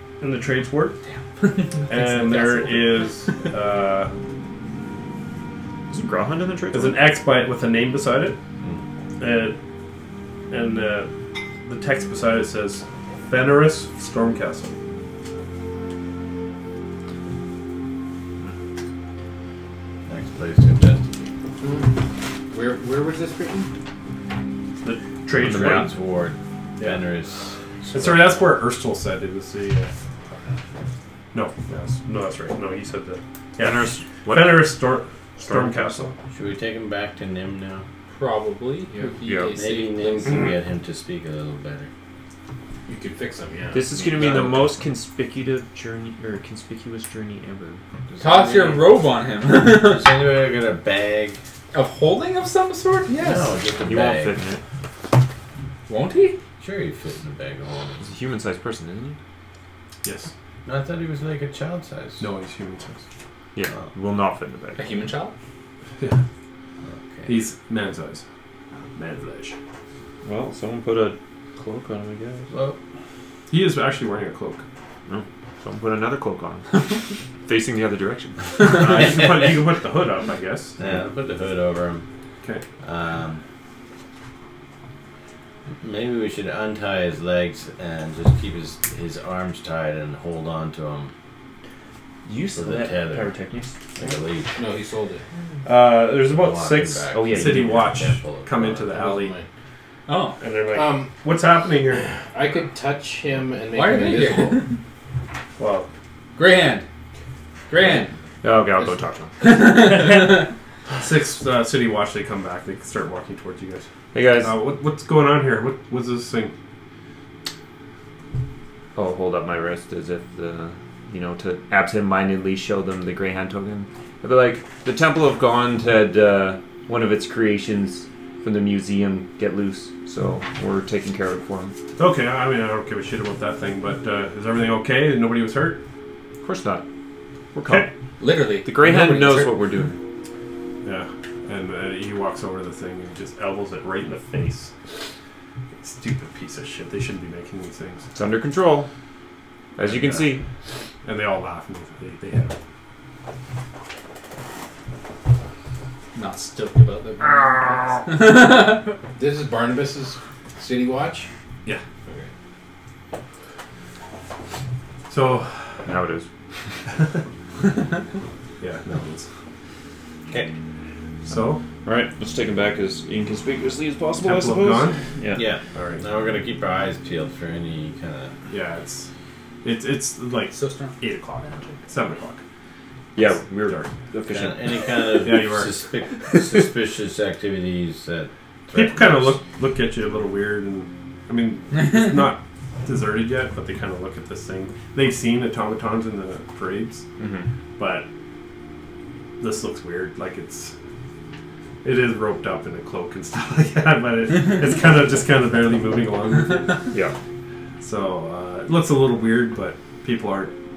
in the trades ward. That's- and there that's- is uh, Is Growlhound in the trick? there's an X by it with a name beside it, and and uh, the text beside it says Fenris Stormcastle. Next place to investigate. Where where was this written? The trades The ward. Man's Ward. Yeah. Fenris. And sorry, that's where Erstal said it was the. Uh, no, that's, no, that's right. No, he said that. Yeah, Fenris, What? Fenris Stor- Stormcastle. Should we take him back to Nim now? Probably. Yeah. would be Yeah. a Maybe safe Nim place. can get him to speak a little better. You could fix them, yeah. This is going to be the most conspicuous journey or conspicuous journey ever. Does Toss your anybody- robe on him. Does anybody got a bag? of holding of some sort? Yes. No, just a You won't fit bag. in it. Won't he? Sure, he fit in a bag of holding. He's a human-sized person, isn't Yes. No, I thought he was like a child size. No, he's human size. he? Yeah. Oh. Will not fit in the A bag. human child? Okay. He's man size. Man size. Well, someone put a cloak on him, I guess. Well, He is actually wearing a cloak. Someone put another cloak on facing the other direction. Uh, you, can put, you can put the hood up, I guess. yeah, put the hood over him. Okay. Um, maybe we should untie his legs and just keep his, his arms tied and hold on to him You saw that Tether. pyrotechnics. like a leash. No, he sold it. Uh, there's about Walking six back. Oh, yeah, you city did. watch Temple of come God. into the That wasn't alley, mine. Oh. and they're like, Um, "What's happening here?" I could touch him and make Why are him they invisible. here? Well, Grey hand. Grey hand. Oh, okay, I'll go talk to him. six uh, city watch. They come back. They start walking towards you guys. Hey guys. Uh, what, what's going on here? What, what's this thing? I'll Oh, hold up my wrist as if the, you know, to absent-mindedly show them the Greyhound token. I'd be like, the Temple of Gond had uh, one of its creations from the museum get loose, so we're taking care of it for them. Okay, I mean, I don't give a shit about that thing, but uh, is everything okay? And nobody was hurt? Of course not. We're calm. Okay. Literally. The Greyhound Nobody knows was hurt. what we're doing. Yeah. And uh, he walks over to the thing and just elbows it right in the face. Stupid piece of shit. They shouldn't be making these things. It's under control, as you can see. And they all laugh and they, they have. Not stoked about the. This is Barnabas's city watch. Yeah. Okay. So, Now it is. yeah, no one's. Okay. So, All right, let's take him back as inconspicuously as possible. Temple of Gone. Yeah. All right. Now we're gonna keep our eyes peeled for any kind of. Yeah, it's it's it's like so strong. 8 o'clock, 7 o'clock. Yeah, we were Dark. efficient. any kind of Yeah, you were. suspic- suspicious activities that People kind of threaten us. look look at you a little weird, and I mean, it's not deserted yet, but they kind of look at this thing. They've seen automatons in the parades, Mhm. but this looks weird. Like it's it is roped up in a cloak and stuff like that, but it, it's kind of just kind of barely moving along. with you. Yeah. So uh, it looks a little weird, but people aren't